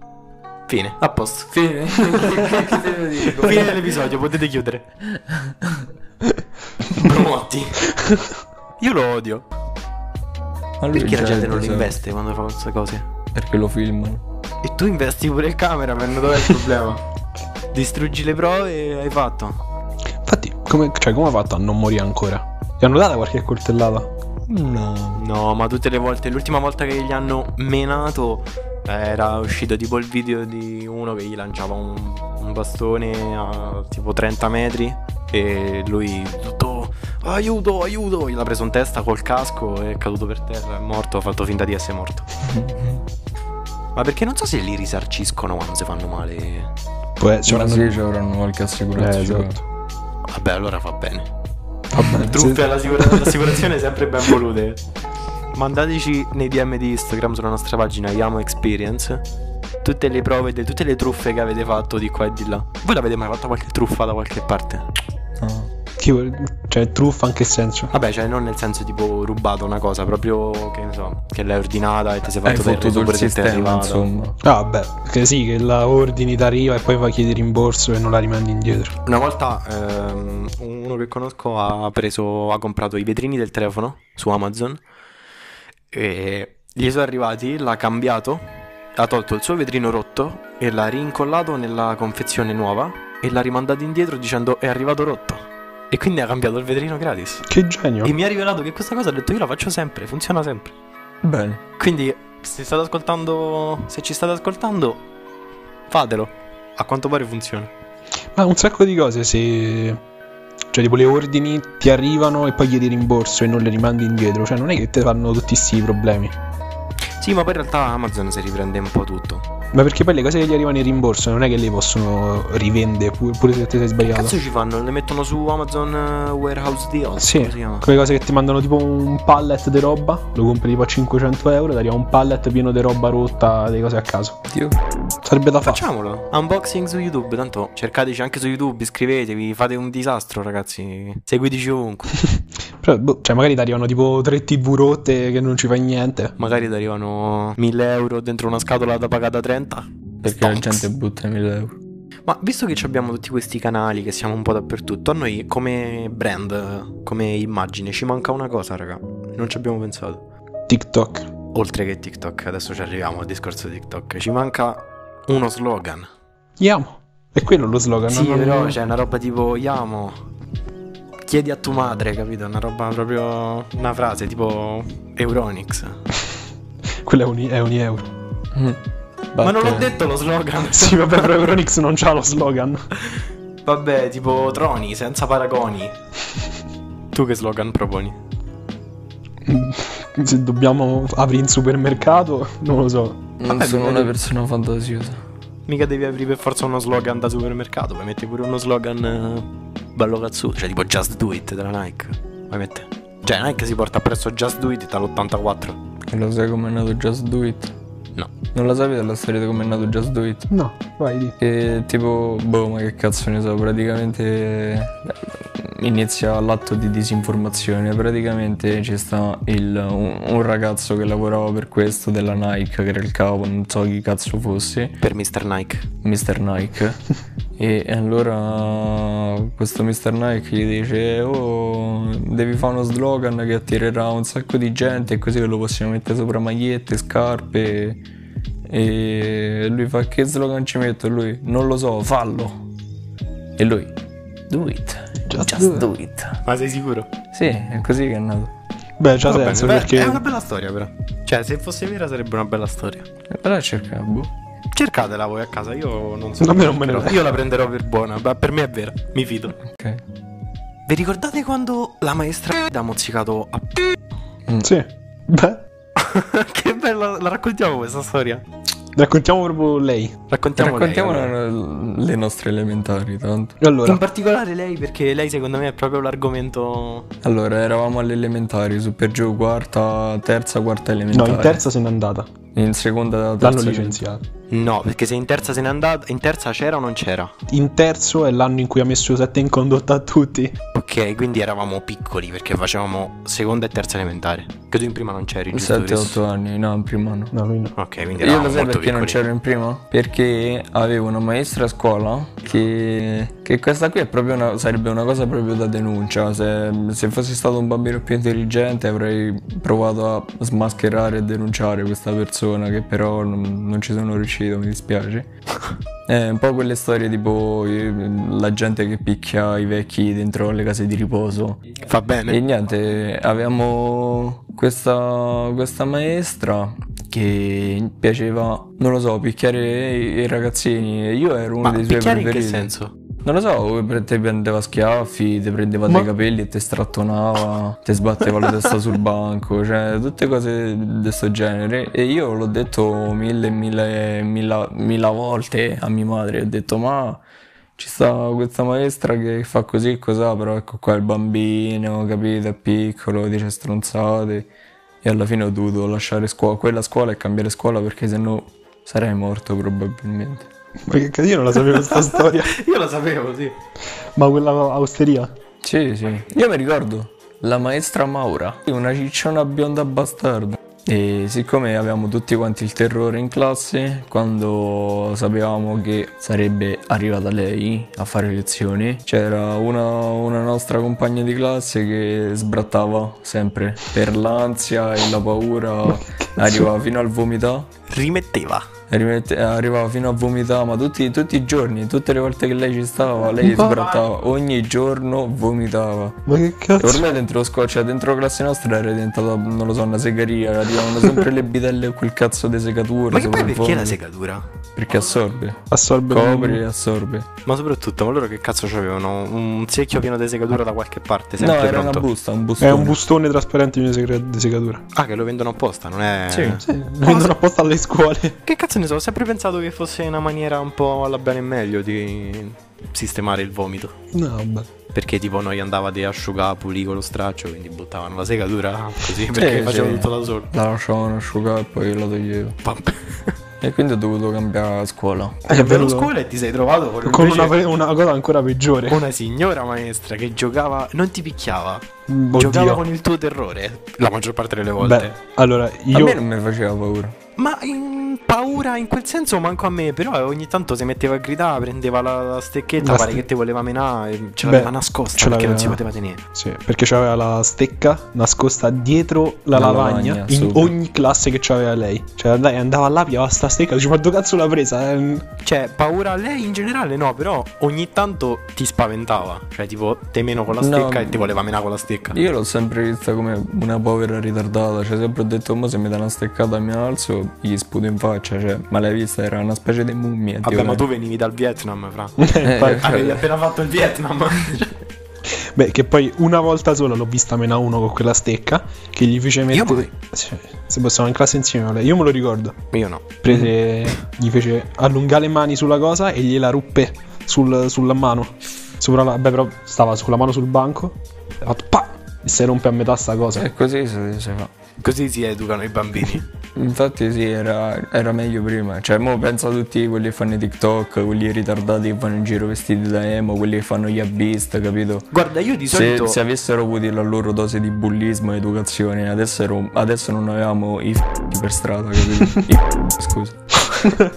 Fine, a posto. Fine. che, che devo dire? Ecco, Fine dell'episodio, potete chiudere. Brumotti. Io lo odio. Ma lui Perché la già gente lo non sa. investe quando fa queste cose? Perché lo filmano. E tu investi pure il cameraman, dov'è il problema? Distruggi le prove e hai fatto. Infatti, come, cioè, come ha fatto a non morire ancora? Gli hanno data qualche coltellata? No. No, ma tutte le volte, l'ultima volta che gli hanno menato eh, era uscito tipo il video di uno che gli lanciava un, un bastone a tipo 30 metri e lui tutto aiuto, aiuto, gliel'ha preso in testa col casco è caduto per terra, è morto, ha fatto finta di essere morto. Ma perché non so se li risarciscono quando si fanno male. Poi ci Cioè, avranno... sì, cioè, ci avranno qualche eh, assicurazione. esatto. Vabbè, allora fa bene. Vabbè, Truffe se- all'assicura- all'assicurazione sempre ben volute. Mandateci nei DM di Instagram sulla nostra pagina Yamo Experience tutte le prove, de- tutte le truffe che avete fatto di qua e di là. Voi l'avete mai fatta qualche truffa da qualche parte? No. chi vuol- cioè, truffa anche senso. Vabbè, cioè non nel senso tipo rubato una cosa, proprio che ne so, che l'hai ordinata e ti sei Eh, Hai fatto del reso fottuto il pure se ti è sistema, arrivata. insomma. Ah, vabbè, che sì, che la ordini t'arriva e poi va a chiedere rimborso e non la rimandi indietro. Una volta ehm, uno che conosco ha preso, ha comprato i vetrini del telefono su Amazon e gli sono arrivati, l'ha cambiato, ha tolto il suo vetrino rotto e l'ha rincollato nella confezione nuova e l'ha rimandato indietro dicendo è arrivato rotto e quindi ha cambiato il vetrino gratis. Che genio. E mi ha rivelato che questa cosa ha detto io la faccio sempre, funziona sempre. Bene. Quindi se state ascoltando, se ci state ascoltando, fatelo. A quanto pare funziona. Ma un sacco di cose se... Cioè, tipo, le ordini ti arrivano e poi chiedi rimborso e non le rimandi indietro. Cioè, non è che te fanno tutti sti problemi. Sì, ma poi in realtà Amazon si riprende un po' tutto. Ma perché poi le cose che gli arrivano in rimborso non è che le possono rivendere pure, pure se te sei sbagliato. Cazzo ci fanno? Le mettono su Amazon eh, Warehouse Deals? Sì, come si chiama? quelle cose che ti mandano tipo un pallet di roba, lo compri tipo a 500 euro, ti arriva un pallet pieno di roba rotta, delle cose a caso. Dio. Sarebbe da fare. Facciamolo. Unboxing su YouTube, tanto cercateci anche su YouTube, iscrivetevi, fate un disastro ragazzi. Seguiteci ovunque. Però, boh, cioè, magari ti arrivano tipo tre TV rotte che non ci fai niente. Magari ti arrivano 1000 euro dentro una scatola da pagata 30. Perché la Stonks. gente butta i 1000 euro. Ma visto che ci abbiamo tutti questi canali, che siamo un po' dappertutto, a noi come brand, come immagine, ci manca una cosa, raga. Non ci abbiamo pensato. TikTok. Oltre che TikTok, adesso ci arriviamo al discorso TikTok. Ci manca uno slogan. Yamo. È quello lo slogan. sì, no? però c'è una roba tipo Iamo. Chiedi a tua madre, capito? Una roba proprio. Una frase tipo Euronix. Quello è un, è un euro. eh, Mm. Ma non l'ho Vabbè. detto lo slogan. Sì, vabbè, però Euronix non c'ha lo slogan. Vabbè, tipo Troni, senza paragoni. tu che slogan proponi? Se dobbiamo aprire in supermercato, non lo so. Non Vabbè, eh. sono mi- una persona fantasiosa. Mica devi aprire per forza uno slogan da supermercato, puoi mettere pure uno slogan eh, bello cazzuto, cioè tipo Just Do It della Nike. Puoi mettere. Cioè Nike si porta presso Just Do It dall'84. E lo sai com'è nato Just Do It? No. Non la sapete la storia di com'è nato Just Do It? No, vai di. Che tipo, boh, ma che cazzo ne so, praticamente eh, inizia l'atto di disinformazione. Praticamente ci sta il- un, un ragazzo che lavorava per questo della Nike, che era il capo, non so chi cazzo fosse, Per Mr. Nike. Mr. Nike. e allora questo Mr. Nike gli dice: Oh, devi fare uno slogan che attirerà un sacco di gente, e così lo possiamo mettere sopra magliette, scarpe. E lui fa che slogan ci metto? E lui non lo so, fallo. E lui do it. Just Just, do do it. Ma sei sicuro? Sì, è così che è nato. Beh, c'ha Vabbè, senso beh, perché. È una bella storia però. Cioè, se fosse vera sarebbe una bella storia. E però cerca, boh. Cercatela voi a casa, io non so. A me non me ne Però frega. Io la prenderò per buona, ma per me è vera, mi fido. Ok. Vi ricordate quando la maestra ha mozzicato a Sì. Beh, che bella, la raccontiamo questa storia? raccontiamo proprio lei. Raccontiamo lei, Raccontiamo allora. le nostre elementari, tanto. Allora, In particolare lei, perché lei secondo me è proprio l'argomento. Allora, eravamo alle elementari, super giù, quarta, terza, quarta no, elementare. in terza se n'è andata. In seconda, terza. L'hanno licenziata. No, perché se in terza se n'è andata, in terza c'era o non c'era? In terzo è l'anno in cui ha messo sette in condotta a tutti. Ok, Ok, quindi eravamo piccoli perché facevamo seconda e terza elementare. Che tu in prima non c'eri, giusto? 7-8 Chris? anni, no, in primo anno. No, lui no. Ok, Io quindi eravamo lo sai molto perché non piccoli. c'ero in prima? Perché avevo una maestra a scuola che, che questa qui è proprio una, sarebbe una cosa proprio da denuncia. Se, se fossi stato un bambino più intelligente avrei provato a smascherare e denunciare questa persona che però non, non ci sono riuscito, mi dispiace. È un po' quelle storie tipo eh, la gente che picchia i vecchi dentro le case di riposo. Va bene. E niente, avevamo questa, questa maestra che piaceva, non lo so, picchiare i, i ragazzini. E Io ero uno Ma dei suoi picchiare in che preferiti. senso? Non lo so, pre- te prendeva schiaffi, ti prendeva dai capelli e te strattonava, ti sbatteva la testa sul banco, cioè tutte cose di questo genere. E io l'ho detto mille, mille, mille, mille volte a mia madre, ho detto ma ci sta questa maestra che fa così e cos'ha, però ecco qua il bambino, capito, è piccolo, dice stronzate. E alla fine ho dovuto lasciare scuola, quella scuola e cambiare scuola perché sennò sarei morto probabilmente. Perché cazzo, io non la sapevo sta storia. Io lo sapevo, sì. Ma quella osteria. Sì, sì. Io mi ricordo la maestra Maura, una cicciona bionda bastarda. E siccome avevamo tutti quanti il terrore in classe, quando sapevamo che sarebbe arrivata lei a fare lezioni, c'era una, una nostra compagna di classe che sbrattava sempre per l'ansia e la paura, arrivava fino al vomitare. Rimetteva. Rimette- Arrivava fino a vomitare, ma tutti, tutti i giorni, tutte le volte che lei ci stava, lei Ma- sbrattava, ogni giorno vomitava. Ma che E cazzo? Ormai dentro lo scotch, cioè dentro classe nostra era diventata, non lo so, una segheria, arrivavano sempre le bitelle e quel cazzo di segatura. Ma che sopra poi il perché la vomito. segatura? Perché assorbe, Assorbe copre e assorbe. Ma soprattutto, ma loro che cazzo c'avevano? Un secchio pieno di segatura da qualche parte, No, sempre era pronto. una busta, un bustone. È un bustone trasparente di una segre- di segatura. Ah, che lo vendono apposta, non è... Sì. Sì, lo vendono apposta alle scuole. Che cazzo ne so, ho sempre pensato che fosse una maniera un po' alla bene e meglio di sistemare il vomito. No, vabbè. Perché tipo noi andava di asciugare, pulire con lo straccio, quindi buttavano la segatura così, perché sì. facevano tutto da solo. La lasciavano asciugare e poi la toglievo. Pam. E quindi ho dovuto cambiare scuola. Hai bello. venuto a scuola e ti sei trovato con, Con una, invece pe- una cosa ancora peggiore. una signora maestra che giocava, non ti picchiava, Mm, giocava Oddio. con il tuo terrore la maggior parte delle volte. Beh, allora A me io. non mi faceva paura. Ma in paura in quel senso manco a me, però eh, ogni tanto si metteva a gridare, prendeva la, la stecchetta, La pare ste- che te voleva menare, e ce Beh, l'aveva nascosta ce perché l'aveva. non si poteva tenere. Sì, perché c'aveva la stecca nascosta dietro la, La lavagna, lavagna, in sopra. ogni classe che c'aveva lei. Cioè, dai, andava là, piava sta stecca, dice, ma dove cazzo l'ha presa? Eh, Cioè, paura a lei in generale no, però ogni tanto ti spaventava, cioè tipo te meno con la No. stecca e ti voleva menare con la stecca. Io l'ho sempre vista come una povera ritardata, cioè sempre ho detto mo se mi dà una steccata mi alzo, gli sputo in faccia, cioè, ma l'hai vista era una specie di mummia. Vabbè, Dio, ma eh. tu venivi dal Vietnam, fra. infatti. Avevi appena fatto il Vietnam. Beh, che poi una volta sola l'ho vista mena uno con quella stecca che gli fece pure. mettere. Sì, Se possiamo in classe insieme, vabbè, io me lo ricordo. Io no. Mm. Prese, gli fece allungare le mani sulla cosa e gliela ruppe sul- sulla mano. Sopra la, beh, però stava sulla mano sul banco. Ha fatto pa! E si rompe a metà sta cosa. E così si, si fa. Così si educano i bambini. Infatti sì, era, era meglio prima, cioè mo penso a tutti quelli che fanno i TikTok, quelli ritardati che vanno in giro vestiti da emo, quelli che fanno gli abbist, capito? Guarda, io di solito... Se, se avessero avuto la loro dose di bullismo e educazione, adesso, ero- adesso non avevamo i f***i per strada, capito? I f***i, scusa.